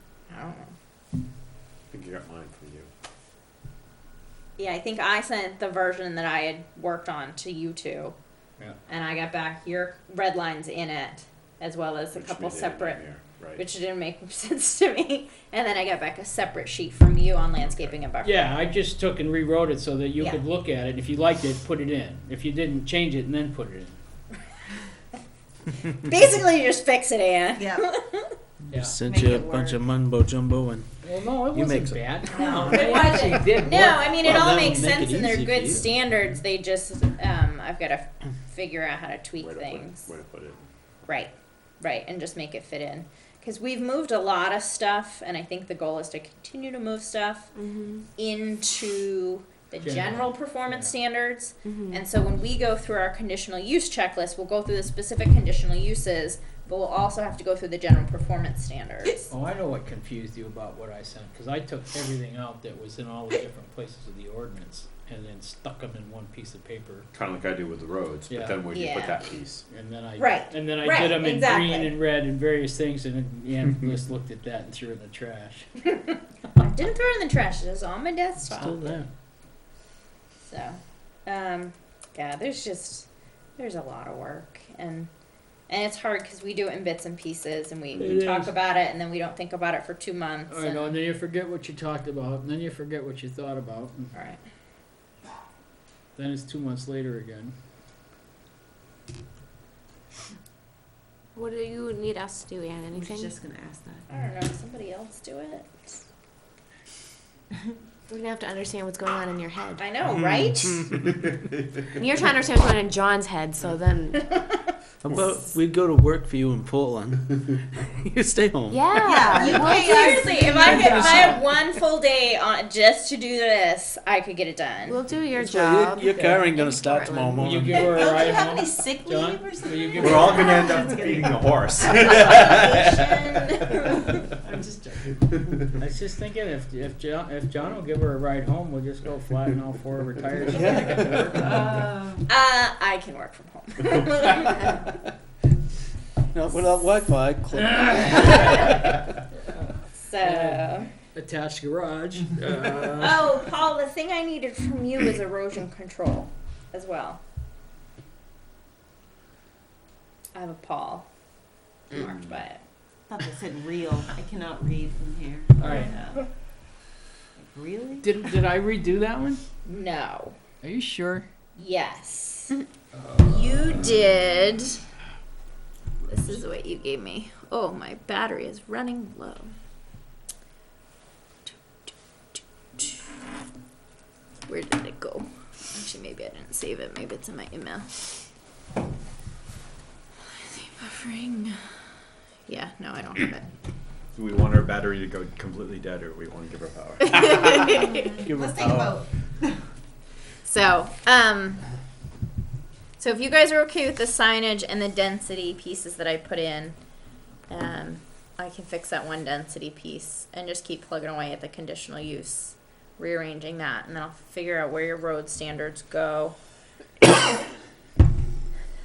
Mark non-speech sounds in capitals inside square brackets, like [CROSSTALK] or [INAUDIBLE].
I don't know. think you got mine from you. Yeah, I think I sent the version that I had worked on to you two. Yeah. And I got back your red lines in it as well as a which we couple did in separate there, Right. which didn't make [LAUGHS] sense to me. And then I got back a separate sheet from you on landscaping and buffer. yeah, I just took and rewrote it so that you could Yeah. look at it. and If you liked it, put it in. If you didn't, change it and then put it in. Basically you just fix it, Anna. Yeah. [LAUGHS] Yeah. Sent Make you a it bunch of mumbo jumbo and Well, no, it You make wasn't some- bad. [LAUGHS] No, They it wasn't. actually did No, work. I mean it Well, all that'll makes make sense it and they're easy for good you. standards. They just um, I've got to figure out how to tweak Way to put- things. Way to put it. Right, right, and just make it fit in. Because we've moved a lot of stuff, and I think the goal is to continue to move stuff Mm-hmm. into the General, general, performance yeah. Mm-hmm. standards. Mm-hmm. And so when we go through our conditional use checklist, we'll go through the specific conditional uses, but we'll also have to go through the general performance standards. Oh, I know what confused you about what I sent, because I took everything out that was in all the different places of the ordinance and then stuck them in one piece of paper. Kind of like I do with the roads, Yeah. but then where do you Yeah. put that piece? And then I Right, and then I right, did them in green exactly. and red and various things, and then Ann just looked at that and threw it in the trash. I didn't throw it in the trash, it was on my desktop. still there. So, um, yeah, there's just there's a lot of work, and and it's hard because we do it in bits and pieces, and we, we It talk is. about it, and then we don't think about it for two months. All right, and- and then you forget what you talked about, and then you forget what you thought about, and all right. then it's two months later again. What do you need us to do, Anne? I was Anything? just gonna ask that. I don't know. Does somebody else do it? We're gonna have to understand what's going on in your head. I know, Hmm. [LAUGHS] right? And you're trying to understand what's going on in John's head, so then How about we go to work for you in Portland? you stay home. [LAUGHS] yeah, You we'll- pay us. Seriously, if I could, if I had one full day on just to do this, I could get it done. we'll do your That's why your- job. Your car ain't gonna in start tomorrow Will Portland. you morning. give her a Don't you ride have any home? sick John, [LAUGHS] leave or will you something? [LAUGHS] give We're all gonna [LAUGHS] end up Just kidding. feeding the horse. [LAUGHS] I'm just joking. I was just thinking if if John if John will give her a ride home, we'll just go flatten all four of her tires. Uh, uh, I can work from home. [LAUGHS] [LAUGHS] No, without Wi-Fi. click. So, Attached garage. Uh, oh, Paul, the thing I needed from you was erosion control, as well. I have a Paul marked by it. thought that said real. I cannot read from here. All right. Uh, like, Really? did did I redo that one? No. Are you sure? Yes. you did. This is what you gave me. Oh, my battery is running low. Where did it go? Actually, maybe I didn't save it. Maybe it's in my email. Buffering. Yeah, no, I don't have it. [LAUGHS] Do we want our battery to go completely dead, or we want to give her power? [LAUGHS] Give her Let's take a power. vote. So, um, so if you guys are okay with the signage and the density pieces that I put in, um, I can fix that one density piece and just keep plugging away at the conditional use, rearranging that, and then I'll figure out where your road standards go. [COUGHS] this